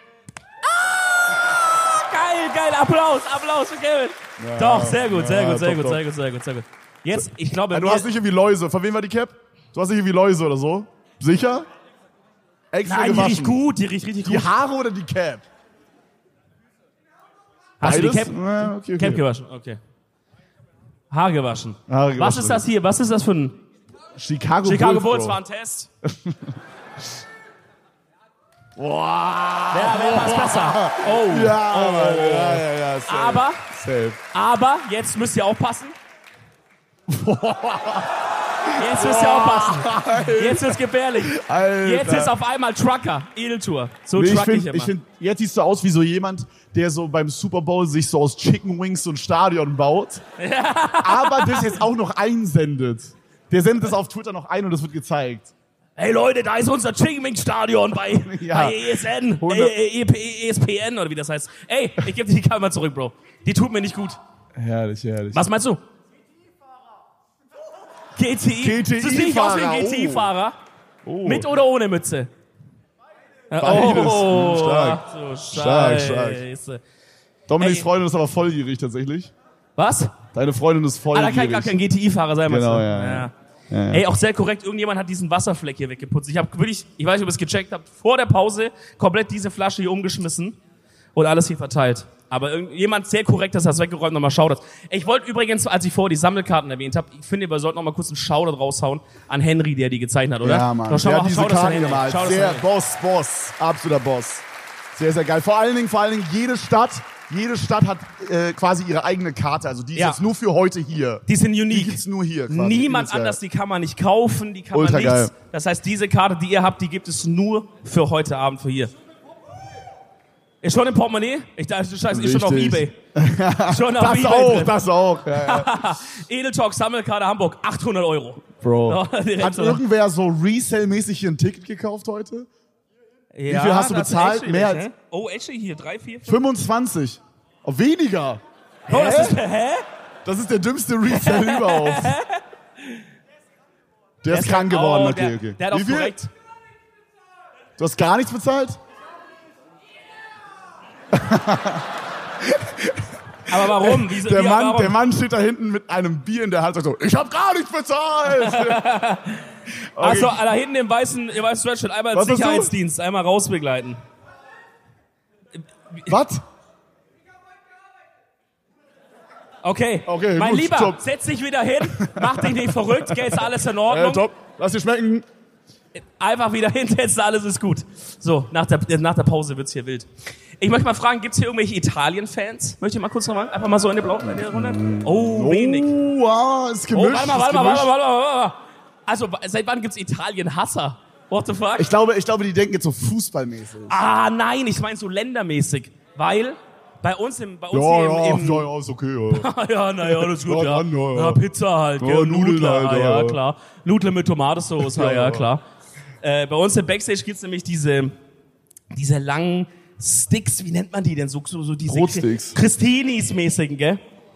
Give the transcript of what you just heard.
Ah, geil, geil, Applaus, Applaus für Kevin. Doch, sehr gut, sehr Ja, gut, sehr top, gut, top. sehr gut, sehr gut, sehr gut. Jetzt, ich glaube, Ja, Äh, du wir- hast nicht irgendwie Läuse. Von wem war die Cap? Du hast nicht irgendwie Läuse oder so? Sicher? Extra nein, die gewaschen. riecht gut, die riecht richtig Die gut. Haare oder die Cap? Hast du die Beides? Cap, Ja, okay, okay. Cap gewaschen? Okay. Haar gewaschen. Haare gewaschen. Was ist das hier? Was ist das für ein Chicago, Chicago Bro. Bulls war ein Test? Boah. Ja, wer passt besser? Oh. Ja, Mann, ja, ja, ja. Safe. Aber, Safe. aber, jetzt müsst ihr aufpassen. Jetzt müsst ihr aufpassen. Jetzt wird's gefährlich. Alter. Jetzt ist auf einmal Trucker. Edeltour. So Nee, ich truck ich finde, immer. ich find, jetzt siehst du aus wie so jemand, der so beim Super Bowl sich so aus Chicken Wings so ein Stadion baut, aber das jetzt auch noch einsendet. Der sendet das auf Twitter noch ein und das wird gezeigt. hey Leute, da ist unser Chingming Stadion bei, Ja. bei ESN. Äh, Hundert- äh, EP, ESPN oder wie das heißt. Ey, ich gebe dir die Kamera zurück, Bro. Die tut mir nicht gut. Herrlich, herrlich. Was meinst du? GTI GTI. Das sehe ich aus wie ein Fahrer, oh. GTI-Fahrer. Oh. Mit oder ohne Mütze? Äh, Beides. Oh, Stark. Ach, du Stark, stark. Scheiße. Dominiks Ey. Freundin ist aber volljährig tatsächlich. Was? Deine Freundin ist Ah, da kann ich volljährig. gar kein GTI-Fahrer sein. meinst Genau, du? ja, ja. ja. Ey, auch sehr korrekt, irgendjemand hat diesen Wasserfleck hier weggeputzt. Ich habe wirklich, ich weiß nicht, ob ihr es gecheckt habt, vor der Pause komplett diese Flasche hier umgeschmissen und alles hier verteilt. Aber irgendjemand sehr korrekt hat das weggeräumt, nochmal Shoutout. Ey, Ich wollte übrigens, als ich vorher die Sammelkarten erwähnt habe, ich finde, wir sollten nochmal kurz einen Shoutout raushauen an Henry, der die gezeichnet hat, oder? Ja, Mann. Doch, schau der mal, hat diese Shoutouts an Karten Henry. gemalt. Shoutouts an Sehr Henry. Boss, Boss. Absoluter Boss. Sehr, sehr geil. Vor allen Dingen, vor allen Dingen, jede Stadt, jede Stadt hat äh, quasi ihre eigene Karte. Also die ist Ja. jetzt nur für heute hier. Die sind Die unique. gibt's nur hier. Quasi. Niemand Übelst geil. anders, die kann man nicht kaufen, die kann Ultra man nichts. geil. Das heißt, diese Karte, die ihr habt, die gibt es nur für heute Abend, für hier. Ist schon im Portemonnaie? Ich dachte, du scheiße, ist schon auf Ebay. Richtig. Schon auf Das Ebay. auch, drin. das auch. Ja, ja. Edeltalk Sammelkarte Hamburg, 800 Euro. Bro. Direkt Hat so. irgendwer so Resell-mäßig hier ein Ticket gekauft heute? Ja, viel hast du das ist bezahlt? actually, Mehr ne? als- Oh, actually hier, drei, vier. fünf. 25. Oh, weniger. Oh, das ist, hä? Das ist der dümmste Resell überhaupt. Der ist krank geworden, Oh, okay, der, okay. Der hat Wie auch viel? korrekt. Du hast gar nichts bezahlt? Aber warum? Wieso, Der wie, Mann, warum? der Mann steht da hinten mit einem Bier in der Hand und sagt so, ich hab gar nichts bezahlt. Achso, da hinten im weißen, im weißen Sweatshirt, einmal Was hast du? Sicherheitsdienst, einmal rausbegleiten. Was? Okay. Okay, mein gut, Lieber, top. setz dich wieder hin, mach dich nicht verrückt, gell, ist alles in Ordnung. Äh, top. Lass dir schmecken. Einfach wieder hinsetzen, alles ist gut. So, nach der, äh, nach der Pause wird's hier wild. Ich möchte mal fragen, gibt's hier irgendwelche Italien-Fans? Möchte ich mal kurz noch mal, einfach mal so in die Blauen in die Runde? Oh, wenig. Oh, wow, ist Oh, gemischt. warte mal, ist warte mal, gemischt. warte mal, warte mal, warte mal. Also, wa- seit wann gibt's Italien-Hasser? What the fuck? Ich glaube, ich glaube, die denken jetzt so fußballmäßig. ah, nein, ich meine so ländermäßig. Weil bei uns im, bei uns ja, ja, hier im, im, ja, ja, ist okay. Ja. ja, naja, das ist gut, Ja, ja. Mann, ja, ja. Ja, Pizza halt, Ja, ja, Nudeln Nudler, halt, ah, ja, ja, ja. klar. Nudler mit Tomatensauce, ja, Ja, ja. ja, klar. Äh, bei uns im Backstage gibt's nämlich diese, diese langen Sticks, wie nennt man die denn? So, so, so diese Brotsticks. Christinis-mäßigen, gell?